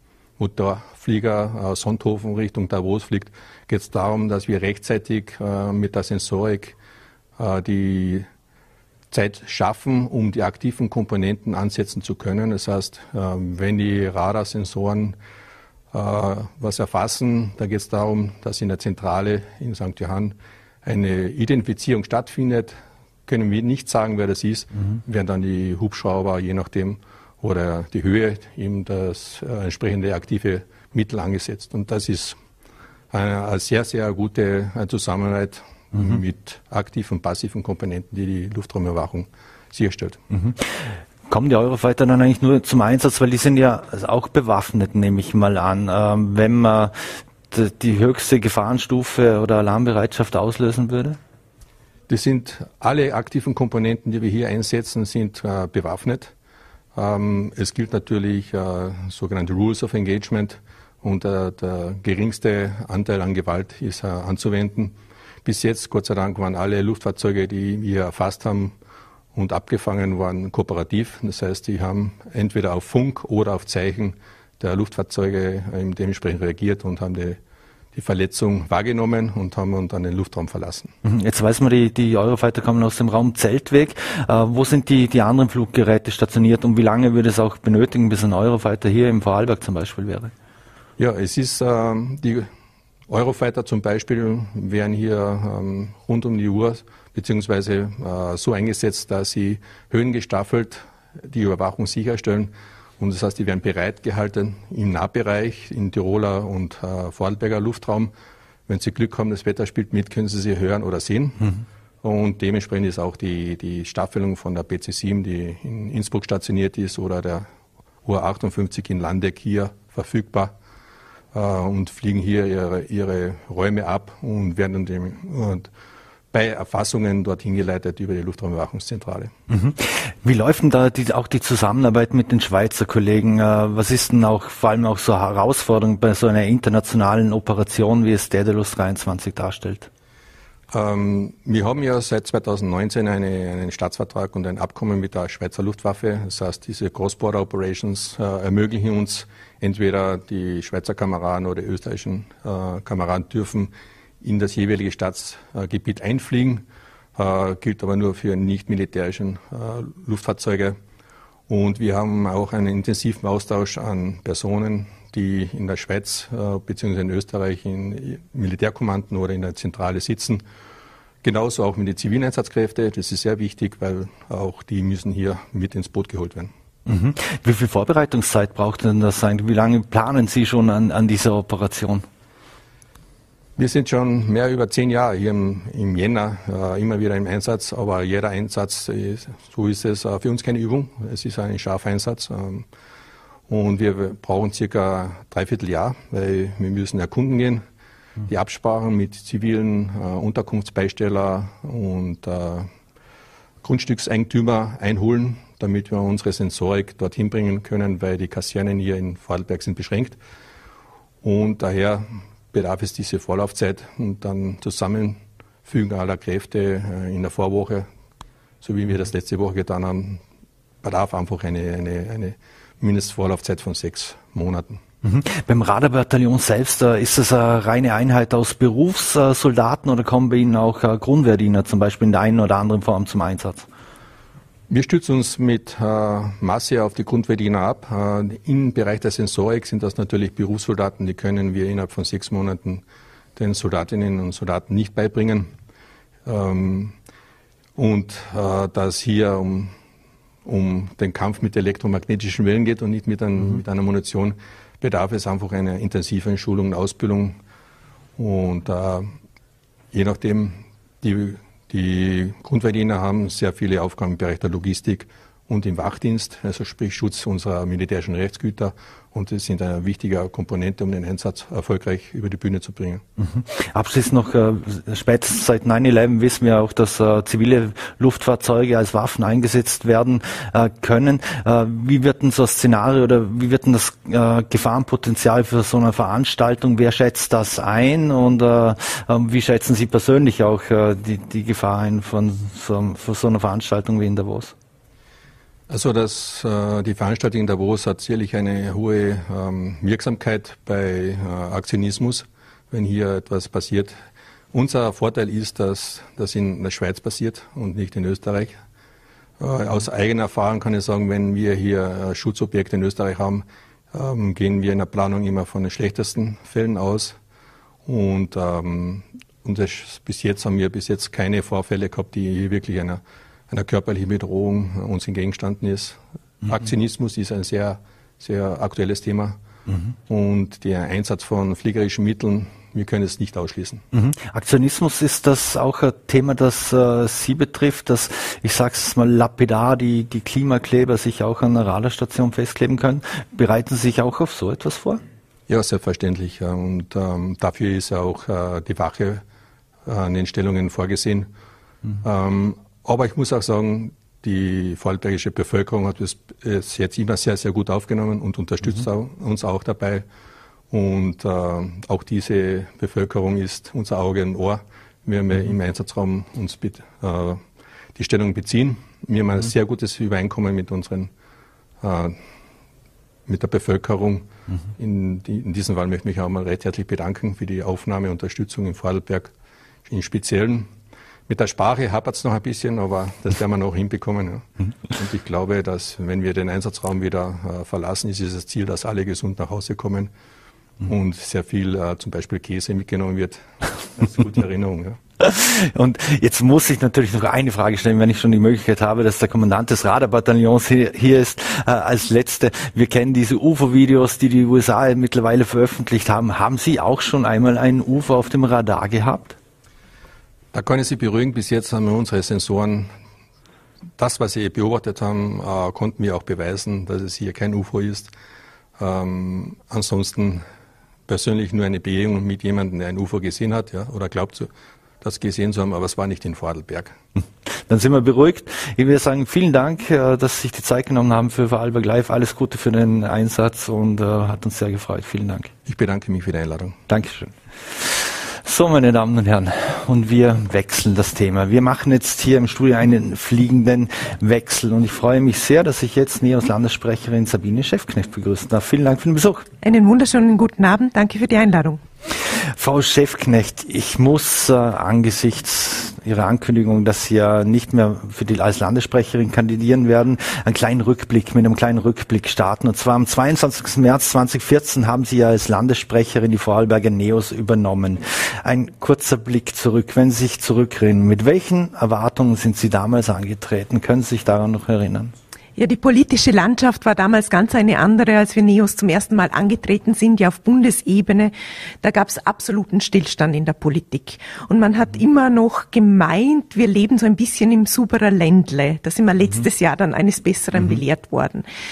Motorflieger aus Sonthofen Richtung Davos fliegt, geht es darum, dass wir rechtzeitig äh, mit der Sensorik äh, die Zeit schaffen, um die aktiven Komponenten ansetzen zu können. Das heißt, äh, wenn die Radarsensoren äh, was erfassen, da geht es darum, dass in der Zentrale in St. Johann eine Identifizierung stattfindet, können wir nicht sagen, wer das ist, mhm. werden dann die Hubschrauber, je nachdem, oder die Höhe, eben das äh, entsprechende aktive Mittel angesetzt. Und das ist eine, eine sehr, sehr gute äh, Zusammenarbeit mhm. mit aktiven und passiven Komponenten, die die Luftraumüberwachung sicherstellt. Mhm. Kommen die Eurofighter dann eigentlich nur zum Einsatz, weil die sind ja auch bewaffnet, nehme ich mal an. Ähm, wenn man die höchste Gefahrenstufe oder Alarmbereitschaft auslösen würde? Die sind alle aktiven Komponenten, die wir hier einsetzen, sind äh, bewaffnet. Ähm, es gilt natürlich äh, sogenannte Rules of Engagement und äh, der geringste Anteil an Gewalt ist äh, anzuwenden. bis jetzt, Gott sei Dank, waren alle Luftfahrzeuge, die wir erfasst haben und abgefangen waren, kooperativ. Das heißt, die haben entweder auf Funk oder auf Zeichen der Luftfahrzeuge dementsprechend reagiert und haben die die Verletzung wahrgenommen und haben dann den Luftraum verlassen. Mhm. Jetzt weiß man, die, die Eurofighter kommen aus dem Raum Zeltweg. Äh, wo sind die, die anderen Fluggeräte stationiert und wie lange würde es auch benötigen, bis ein Eurofighter hier im Vorarlberg zum Beispiel wäre? Ja, es ist äh, die Eurofighter zum Beispiel werden hier ähm, rund um die Uhr beziehungsweise äh, so eingesetzt, dass sie höhengestaffelt die Überwachung sicherstellen und das heißt, die werden bereitgehalten im Nahbereich, in Tiroler und äh, Vorarlberger Luftraum. Wenn Sie Glück haben, das Wetter spielt mit, können Sie sie hören oder sehen. Mhm. Und dementsprechend ist auch die, die Staffelung von der PC-7, die in Innsbruck stationiert ist, oder der UR-58 in Landeck hier verfügbar äh, und fliegen hier ihre, ihre Räume ab und werden dem, und bei Erfassungen dorthin geleitet über die Luftraumüberwachungszentrale. Mhm. Wie läuft denn da die, auch die Zusammenarbeit mit den Schweizer Kollegen? Äh, was ist denn auch vor allem auch so Herausforderung bei so einer internationalen Operation, wie es Daedalus 23 darstellt? Ähm, wir haben ja seit 2019 eine, einen Staatsvertrag und ein Abkommen mit der Schweizer Luftwaffe. Das heißt, diese Cross-Border Operations äh, ermöglichen uns, entweder die Schweizer Kameraden oder die österreichischen äh, Kameraden dürfen in das jeweilige Staatsgebiet einfliegen, äh, gilt aber nur für nicht militärischen äh, Luftfahrzeuge. Und wir haben auch einen intensiven Austausch an Personen, die in der Schweiz äh, bzw. in Österreich in Militärkommanden oder in der Zentrale sitzen. Genauso auch mit den zivilen Einsatzkräften. Das ist sehr wichtig, weil auch die müssen hier mit ins Boot geholt werden. Mhm. Wie viel Vorbereitungszeit braucht denn das sein? Wie lange planen Sie schon an, an dieser Operation? Wir sind schon mehr über zehn Jahre hier im, im Jänner äh, immer wieder im Einsatz, aber jeder Einsatz, ist, so ist es äh, für uns keine Übung. Es ist ein scharfer Einsatz. Ähm, und wir brauchen circa dreiviertel Jahr, weil wir müssen erkunden gehen, die Absprachen mit zivilen äh, Unterkunftsbeisteller und äh, Grundstückseigentümer einholen, damit wir unsere Sensorik dorthin bringen können, weil die Kasernen hier in Vorarlberg sind beschränkt. Und daher bedarf es diese Vorlaufzeit und dann Zusammenfügen aller Kräfte äh, in der Vorwoche, so wie wir das letzte Woche getan haben, bedarf einfach eine, eine, eine Mindestvorlaufzeit von sechs Monaten. Mhm. Beim Radarbataillon selbst, äh, ist das eine reine Einheit aus Berufssoldaten oder kommen bei Ihnen auch äh, Grundwehrdiener zum Beispiel in der einen oder anderen Form zum Einsatz? Wir stützen uns mit äh, Masse auf die Grundverdiener ab. Äh, Im Bereich der Sensorik sind das natürlich Berufssoldaten, die können wir innerhalb von sechs Monaten den Soldatinnen und Soldaten nicht beibringen. Ähm, und äh, da es hier um, um den Kampf mit elektromagnetischen Wellen geht und nicht mit, ein, mhm. mit einer Munition, bedarf es einfach einer intensiven Schulung und Ausbildung. Und äh, je nachdem, die die Grundverdiener haben sehr viele Aufgaben im Bereich der Logistik und im Wachdienst, also sprich Schutz unserer militärischen Rechtsgüter und es sind eine wichtige Komponente, um den Einsatz erfolgreich über die Bühne zu bringen. Mhm. Abschließend noch, äh, spätestens seit 9-11 wissen wir auch, dass äh, zivile Luftfahrzeuge als Waffen eingesetzt werden äh, können. Äh, wie wird denn so ein Szenario oder wie wird denn das äh, Gefahrenpotenzial für so eine Veranstaltung, wer schätzt das ein und äh, ähm, wie schätzen Sie persönlich auch die, die Gefahr ein von so, von so einer Veranstaltung wie in Davos? Also das, äh, die Veranstaltung in Davos hat sicherlich eine hohe ähm, Wirksamkeit bei äh, Aktionismus, wenn hier etwas passiert. Unser Vorteil ist, dass das in der Schweiz passiert und nicht in Österreich. Äh, aus eigener Erfahrung kann ich sagen, wenn wir hier Schutzobjekte in Österreich haben, ähm, gehen wir in der Planung immer von den schlechtesten Fällen aus. Und, ähm, und das, bis jetzt haben wir bis jetzt keine Vorfälle gehabt, die hier wirklich einer einer körperlichen Bedrohung uns entgegengestanden ist. Mhm. Aktionismus ist ein sehr, sehr aktuelles Thema. Mhm. Und der Einsatz von fliegerischen Mitteln, wir können es nicht ausschließen. Mhm. Aktionismus ist das auch ein Thema, das äh, Sie betrifft, dass, ich sage es mal lapidar, die, die Klimakleber sich auch an einer Radarstation festkleben können. Bereiten Sie sich auch auf so etwas vor? Ja, selbstverständlich. Und ähm, dafür ist ja auch äh, die Wache äh, an den Stellungen vorgesehen. Mhm. Ähm, aber ich muss auch sagen, die vorarlbergische Bevölkerung hat es jetzt immer sehr, sehr gut aufgenommen und unterstützt mhm. uns auch dabei. Und äh, auch diese Bevölkerung ist unser Auge und Ohr, wenn wir im Einsatzraum uns äh, die Stellung beziehen. Wir haben ein mhm. sehr gutes Übereinkommen mit unseren äh, mit der Bevölkerung. Mhm. In, die, in, diesem Fall möchte ich mich auch mal recht herzlich bedanken für die Aufnahme, Unterstützung in Vorarlberg im Speziellen. Mit der Sprache hapert es noch ein bisschen, aber das werden wir noch hinbekommen. Ja. Mhm. Und ich glaube, dass wenn wir den Einsatzraum wieder äh, verlassen, ist es das Ziel, dass alle gesund nach Hause kommen mhm. und sehr viel äh, zum Beispiel Käse mitgenommen wird. Das ist eine gute Erinnerung. Ja. Und jetzt muss ich natürlich noch eine Frage stellen, wenn ich schon die Möglichkeit habe, dass der Kommandant des Radarbataillons hier, hier ist, äh, als Letzte. Wir kennen diese UFO-Videos, die die USA mittlerweile veröffentlicht haben. Haben Sie auch schon einmal einen UFO auf dem Radar gehabt? Da kann ich Sie beruhigen. Bis jetzt haben wir unsere Sensoren, das, was Sie beobachtet haben, äh, konnten wir auch beweisen, dass es hier kein UFO ist. Ähm, ansonsten persönlich nur eine Begegnung mit jemandem, der ein UFO gesehen hat ja, oder glaubt das gesehen zu haben, aber es war nicht in Vorarlberg. Dann sind wir beruhigt. Ich würde sagen, vielen Dank, äh, dass Sie sich die Zeit genommen haben für Vorarlberg Live. Alles Gute für den Einsatz und äh, hat uns sehr gefreut. Vielen Dank. Ich bedanke mich für die Einladung. Dankeschön. So, meine Damen und Herren, und wir wechseln das Thema. Wir machen jetzt hier im Studio einen fliegenden Wechsel und ich freue mich sehr, dass ich jetzt NEOS Landessprecherin Sabine Schäfknecht begrüßen darf. Vielen Dank für den Besuch. Einen wunderschönen guten Abend. Danke für die Einladung. Frau Chefknecht, ich muss äh, angesichts Ihrer Ankündigung, dass Sie ja nicht mehr für die, als Landessprecherin kandidieren werden, einen kleinen Rückblick, mit einem kleinen Rückblick starten. Und zwar am 22. März 2014 haben Sie ja als Landessprecherin die Vorarlberger Neos übernommen. Ein kurzer Blick zurück, wenn Sie sich zurückreden. Mit welchen Erwartungen sind Sie damals angetreten? Können Sie sich daran noch erinnern? Ja, die politische Landschaft war damals ganz eine andere, als wir NEOS zum ersten Mal angetreten sind, ja auf Bundesebene. Da gab es absoluten Stillstand in der Politik. Und man hat immer noch gemeint, wir leben so ein bisschen im superer Ländle. Da sind wir letztes mhm. Jahr dann eines Besseren mhm. belehrt worden.